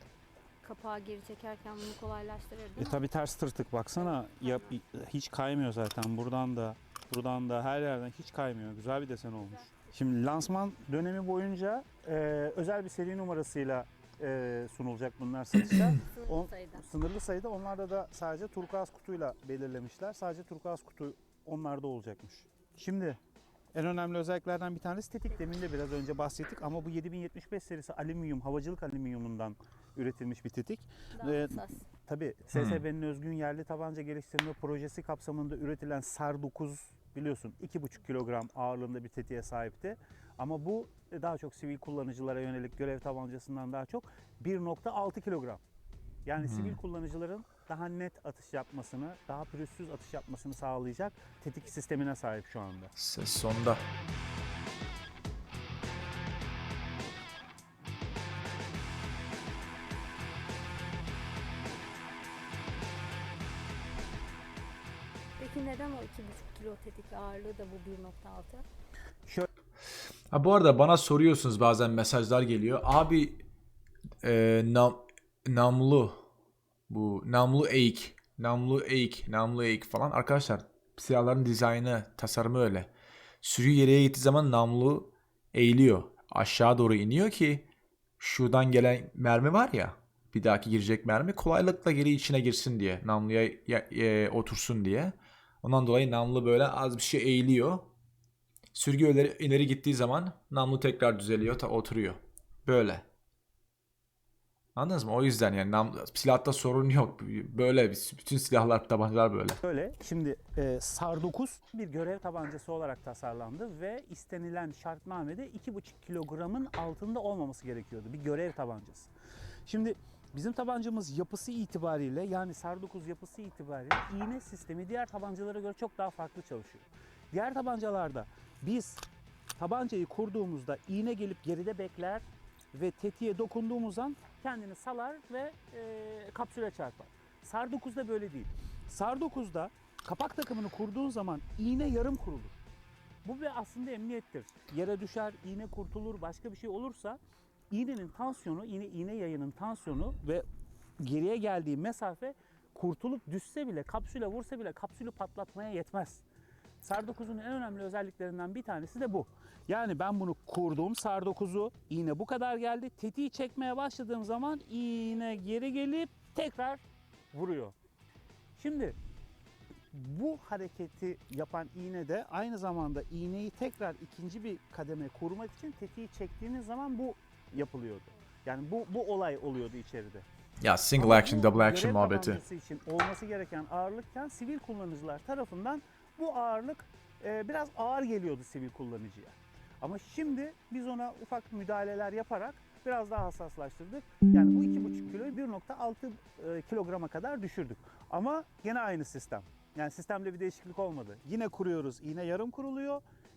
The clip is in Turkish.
Kapağı geri çekerken bunu kolaylaştırır E değil mi? tabi ters tırtık baksana. Yap, hiç kaymıyor zaten. Buradan da buradan da her yerden hiç kaymıyor. Güzel bir desen olmuş. Şimdi lansman dönemi boyunca e, özel bir seri numarasıyla e, sunulacak bunlar satışa. Sınırlı on- sayıda. Sınırlı sayıda onlarda da sadece turkuaz kutuyla belirlemişler. Sadece turkuaz kutu onlarda olacakmış. Şimdi en önemli özelliklerden bir tanesi tetik. Demin de biraz önce bahsettik ama bu 7075 serisi alüminyum, havacılık alüminyumundan üretilmiş bir tetik. Daha Ee, hassas. Tabii SSB'nin özgün yerli tabanca geliştirme projesi kapsamında üretilen SAR 9 biliyorsun 2,5 kilogram ağırlığında bir tetiğe sahipti. Ama bu e, daha çok sivil kullanıcılara yönelik görev tabancasından daha çok 1.6 kilogram. Yani sivil kullanıcıların daha net atış yapmasını, daha pürüzsüz atış yapmasını sağlayacak tetik sistemine sahip şu anda. Ses sonda. 2,5 kilo tetik ağırlığı da bu 1.6? Ha bu arada bana soruyorsunuz bazen mesajlar geliyor. Abi e, nam, namlu bu namlu eğik, namlu eğik, namlu eğik falan. Arkadaşlar silahların dizaynı, tasarımı öyle. Sürü yere gittiği zaman namlu eğiliyor. Aşağı doğru iniyor ki şuradan gelen mermi var ya bir dahaki girecek mermi kolaylıkla geri içine girsin diye. Namluya ya- e, otursun diye. Ondan dolayı namlu böyle az bir şey eğiliyor. Sürgü ileri, ileri gittiği zaman namlu tekrar düzeliyor, ta oturuyor. Böyle. Anladınız mı? O yüzden yani nam, silahta sorun yok. Böyle bütün silahlar, tabancalar böyle. Şöyle şimdi e, SAR 9 bir görev tabancası olarak tasarlandı ve istenilen şartnamede 2,5 kilogramın altında olmaması gerekiyordu. Bir görev tabancası. Şimdi bizim tabancamız yapısı itibariyle yani SAR 9 yapısı itibariyle iğne sistemi diğer tabancalara göre çok daha farklı çalışıyor. Diğer tabancalarda biz tabancayı kurduğumuzda iğne gelip geride bekler ve tetiğe dokunduğumuz an kendini salar ve e, kapsüle çarpar. SAR 9'da böyle değil. SAR 9'da kapak takımını kurduğun zaman iğne yarım kurulur. Bu bir aslında emniyettir. Yere düşer, iğne kurtulur, başka bir şey olursa iğnenin tansiyonu, iğne, iğne yayının tansiyonu ve geriye geldiği mesafe kurtulup düşse bile, kapsüle vursa bile kapsülü patlatmaya yetmez. SAR 9'un en önemli özelliklerinden bir tanesi de bu. Yani ben bunu kurdum SAR 9'u, iğne bu kadar geldi. Tetiği çekmeye başladığım zaman iğne geri gelip tekrar vuruyor. Şimdi bu hareketi yapan iğne de aynı zamanda iğneyi tekrar ikinci bir kademe kurmak için tetiği çektiğiniz zaman bu yapılıyordu. Yani bu bu olay oluyordu içeride. Ya single Ama action, bu double action görev muhabbeti. tabancası için olması gereken ağırlıkken sivil kullanıcılar tarafından bu ağırlık e, biraz ağır geliyordu sivil kullanıcıya. Ama şimdi biz ona ufak müdahaleler yaparak biraz daha hassaslaştırdık. Yani bu 2,5 kiloyu 1,6 e, kilograma kadar düşürdük. Ama gene aynı sistem. Yani sistemde bir değişiklik olmadı. Yine kuruyoruz. İğne yarım kuruluyor.